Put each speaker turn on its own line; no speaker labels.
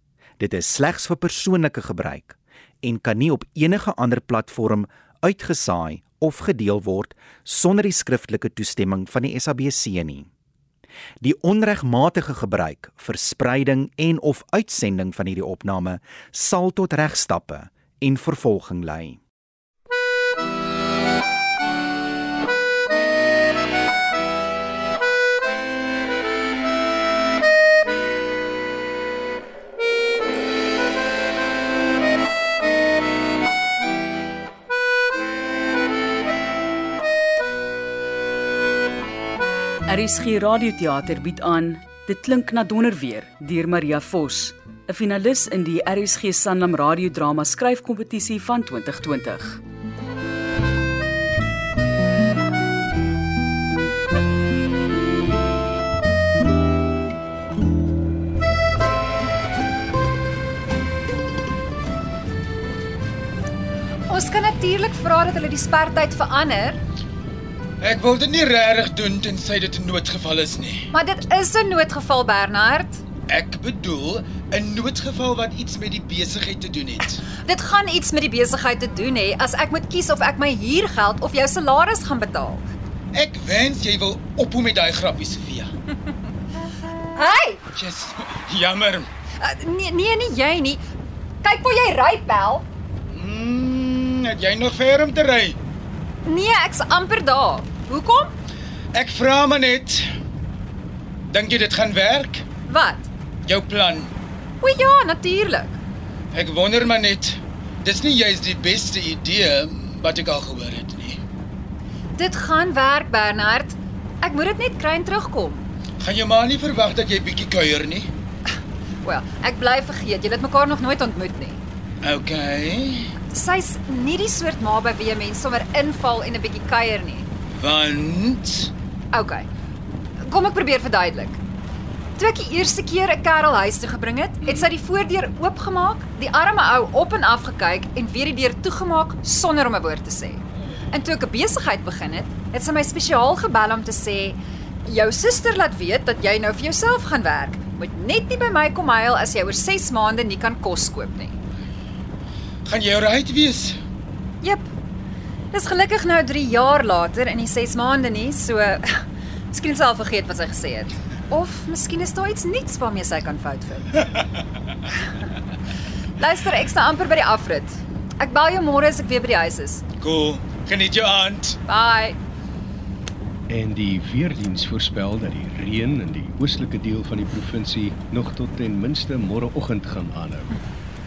Dit is slegs vir persoonlike gebruik en kan nie op enige ander platform uitgesaai of gedeel word sonder die skriftelike toestemming van die SABC nie. Die onregmatige gebruik, verspreiding en of uitsending van hierdie opname sal tot regstappe en vervolging lei.
RSG Radioteater bied aan Dit klink na donder weer deur Maria Vos, 'n finalis in die RSG Sanlam radiodrama skryfkompetisie van 2020.
Ons kan natuurlik vra dat hulle die spertyd verander,
Ek wil dit nie regtig doen tensy dit 'n noodgeval is nie.
maar dit is 'n noodgeval Bernard.
Ek bedoel 'n noodgeval wat iets met die besigheid te doen het.
Dit gaan iets met die besigheid te doen hê as ek moet kies of ek my huurgeld of jou salaris gaan betaal.
Ek wens jy wil ophou met daai grappies, Sofia.
Hey,
Jy's jammer.
uh, nee nee nie jy nie. Kyk waar jy ry, Bel.
Mm, het jy nog ver om te ry?
Nee, ek's amper daar. Hoekom?
Ek vra maar net. Dink jy dit gaan werk?
Wat?
Jou plan.
O ja, natuurlik.
Ek wonder maar net. Dis nie juis die beste idee wat ek al gehoor het nie.
Dit gaan werk, Bernard. Ek moet dit net kry en terugkom.
Gaan jou ma nie verwag dat jy bietjie kuier nie?
Wel, ja, ek bly vergeet, jy het mekaar nog nooit ontmoet nie.
Okay.
Sy's nie die soort ma by wie 'n mens sommer inval en 'n bietjie kuier nie.
Want
OK. Kom ek probeer verduidelik. Toe ek die eerste keer 'n kerel huis toe gebring het, het sy die voordeur oopgemaak, die arme ou op en af gekyk en weer die deur toegemaak sonder om 'n woord te sê. En toe ek 'n besigheid begin het, het sy my spesiaal gebel om te sê: "Jou suster laat weet dat jy nou vir jouself gaan werk. Moet net nie by my kom huil as jy oor 6 maande nie kan kos koop nie."
gaan jy alright wees?
Jep. Dis gelukkig nou 3 jaar later in die 6 maande nie, so miskien het sy al vergeet wat sy gesê het. Of miskien is daar iets niets waarmee sy kan fout vind. Luister, ek staan amper by die afrit. Ek bel jou môre as ek weer by die huis is.
Cool. Geniet jou aand.
Bye.
En die weerdiens voorspel dat die reën in die oostelike deel van die provinsie nog tot ten minste môreoggend gaan aanhou.